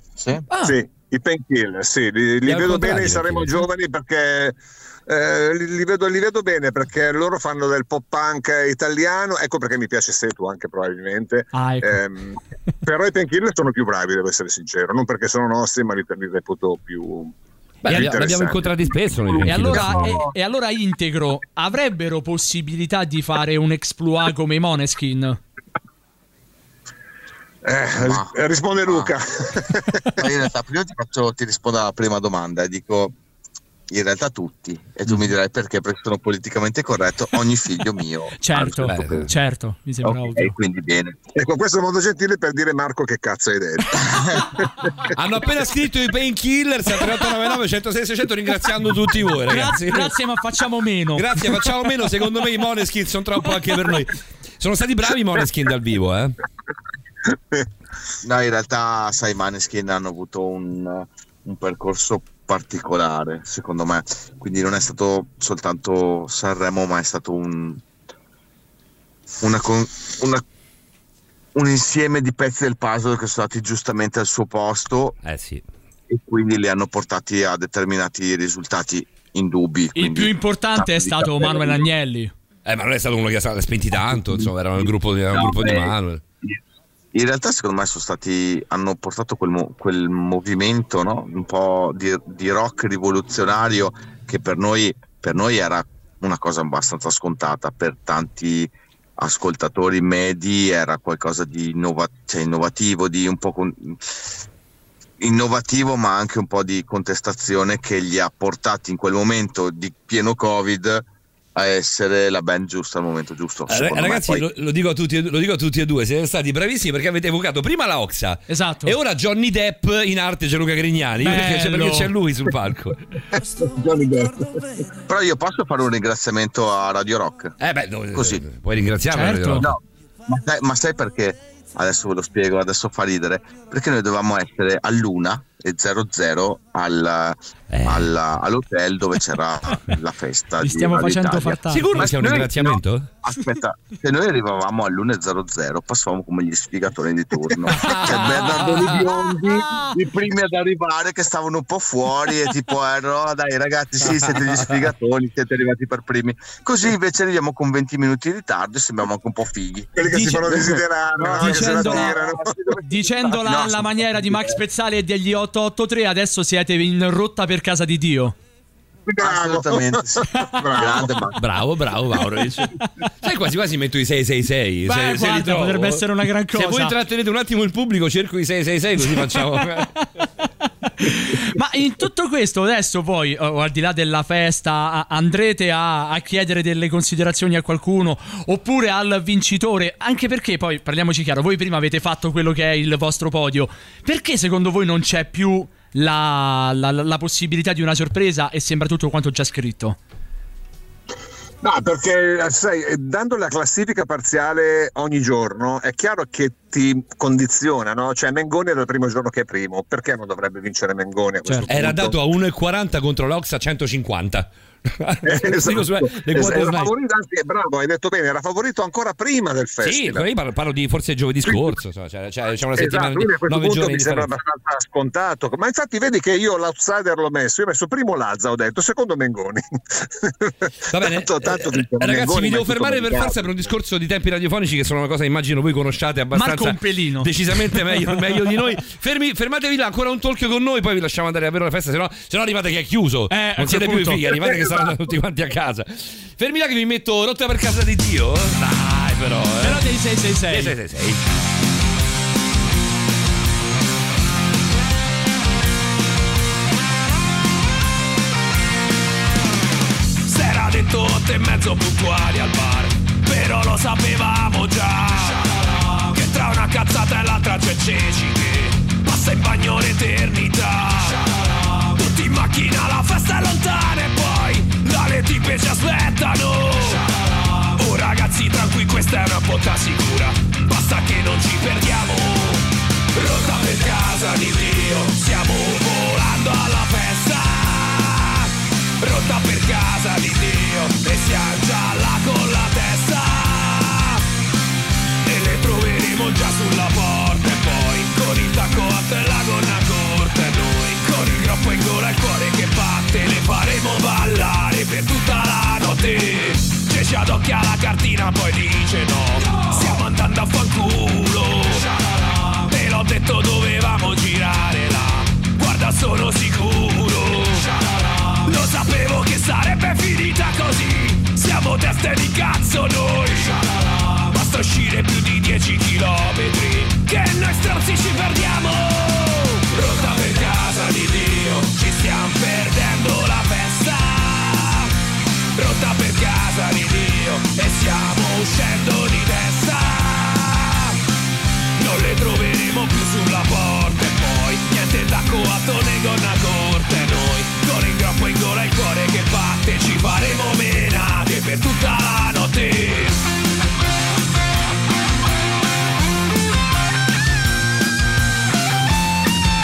Sì? Sì, i painkillers, sì, li, li vedo bene, saremo giovani perché eh, li, li vedo, li vedo bene perché loro fanno del pop punk italiano, ecco perché mi piace Setu anche probabilmente. Ah, ecco. Ehm, però i painkillers sono più bravi, devo essere sincero, non perché sono nostri, ma li, li reputo più. Beh, più li, li abbiamo interessanti. incontrati spesso. E allora, e, e allora integro, avrebbero possibilità di fare un exploit come i Moneskin? Eh, Ma- ris- risponde Luca. Ma in realtà prima ti, faccio, ti rispondo alla prima domanda e dico in realtà tutti e tu mi dirai perché perché sono politicamente corretto ogni figlio mio Certo, suo certo, mi sembra Ok, ovvio. quindi bene ecco, questo è un modo gentile per dire Marco che cazzo hai detto. Hanno appena scritto i painkillers a 3899 106 600 ringraziando tutti voi, ragazzi. Grazie, grazie, ma facciamo meno. Grazie, facciamo meno. Secondo me i Moneskin sono troppo anche per noi. Sono stati bravi i Moneskin dal vivo, eh? no in realtà sai i Maneskin hanno avuto un, un percorso particolare secondo me quindi non è stato soltanto Sanremo ma è stato un una, una- un insieme di pezzi del puzzle che sono stati giustamente al suo posto Eh sì. e quindi li hanno portati a determinati risultati indubbi. Il più importante è stato. Manuel Agnelli. Eh, ma non è stato uno che ha spenti tanto, insomma, era un gruppo di, era un No, gruppo di Manuel. In realtà, secondo me, sono stati, hanno portato quel, mo- quel movimento no? un po' di, di rock rivoluzionario che per noi, per noi era una cosa abbastanza scontata, per tanti ascoltatori medi era qualcosa di innova- cioè innovativo, di un po' con- innovativo, ma anche un po' di contestazione che li ha portati in quel momento di pieno Covid a essere la band giusta al momento giusto. Eh, me. ragazzi, Poi- lo, lo dico a tutti, lo dico a tutti e due, siete stati bravissimi perché avete evocato prima la Oxa Esatto. e ora Johnny Depp in arte c'è Luca Grignani perché c'è, perché c'è lui sul palco. Però io posso fare un ringraziamento a Radio Rock? Eh beh, no, Così. puoi ringraziarlo. Certo. no? No, ma sai, ma sai perché? Adesso ve lo spiego, adesso fa ridere. Perché noi dovevamo essere all'una e 00 al, alla- all'hotel dove c'era la festa. Li stiamo facendo Italia. far tardi. Sicuro che sia un noi- ringraziamento? no, aspetta, se noi arrivavamo all'1.00 passavamo come gli sfigatori di turno. Cioè Bernardoni biondi, i primi ad arrivare che stavano un po' fuori e tipo eh, no dai ragazzi sì siete gli sfigatoni, siete arrivati per primi. Così invece arriviamo con 20 minuti di ritardo e sembriamo anche un po' fighi. Quelli che si Dice- fanno desiderare, no? Dicendola, dicendola No, alla maniera di Max Pezzali e degli 883, adesso siete in rotta per casa di Dio. Bravo. Assolutamente sì. Max. Bravo, bravo Mauro. Sai quasi quasi metto i 666. Beh, se, se li guarda, trovo. potrebbe essere una gran Se cosa. voi intrattenete un attimo il pubblico, cerco i 666 così facciamo. Ma in tutto questo adesso poi, oh, al di là della festa, andrete a, a chiedere delle considerazioni a qualcuno oppure al vincitore, anche perché poi parliamoci chiaro, voi prima avete fatto quello che è il vostro podio, perché secondo voi non c'è più la, la- la possibilità di una sorpresa e sembra tutto quanto già scritto? No, perché sai, eh, dando la classifica parziale ogni giorno è chiaro che ti condiziona, no? Cioè Mengoni era il primo giorno che è primo, perché non dovrebbe vincere Mengoni Certo. Era dato a 1,40 contro l'Ox a 150. Eh, esatto. sulle- le Es- quote era favorito, anzi, bravo, hai detto bene, era favorito ancora prima del Sì, festival. io parlo, parlo di forse giovedì scorso, insomma, c'è, c'è- c'è una settimana Esatto, quindi a di questo nove punto mi di sembra abbastanza scontato. Ma infatti vedi che io l'outsider l'ho messo, io ho messo primo Lazza, ho detto, secondo Mengoni. Va bene, Tanto- tanto eh, ragazzi, Mengoni, vi devo fermare per forza per un discorso di tempi radiofonici che sono una cosa che immagino voi conosciate abbastanza decisamente meglio, meglio di noi. Fermi, fermatevi là, ancora un talk con noi, poi vi lasciamo andare a vedere la festa, se no, se no arrivate che è chiuso. Eh, non siete più i punto. fighi, arrivate che saranno tutti quanti a casa. Fermi là che vi metto rotta per casa di Dio. Dai, però, eh. Però dei 666. 666. S'era detto otto e mezzo puntuali al bar Però lo sapevamo già Che tra una cazzata e l'altra c'è Ceci Che passa in bagno l'eternità Tutti in macchina, la festa è lontana tipe ci aspettano Oh ragazzi tranquilli questa è una botta sicura. Basta che non ci perdiamo ci adocchia la cartina poi dice no. Stiamo andando a fanculo. Te l'ho detto dovevamo girare là. Guarda sono sicuro. Lo sapevo che sarebbe finita così. Siamo teste di cazzo noi. Basta uscire più di 10 chilometri Che noi stronzi ci perdiamo. Rotta per casa di Dio Ci stiamo perdendo la festa Rotta per casa di Dio E stiamo uscendo di testa. Non le troveremo più sulla porta e poi niente tacco alto né gonna corta e noi con il groppo in gola e il cuore che batte ci faremo menate per tutta la notte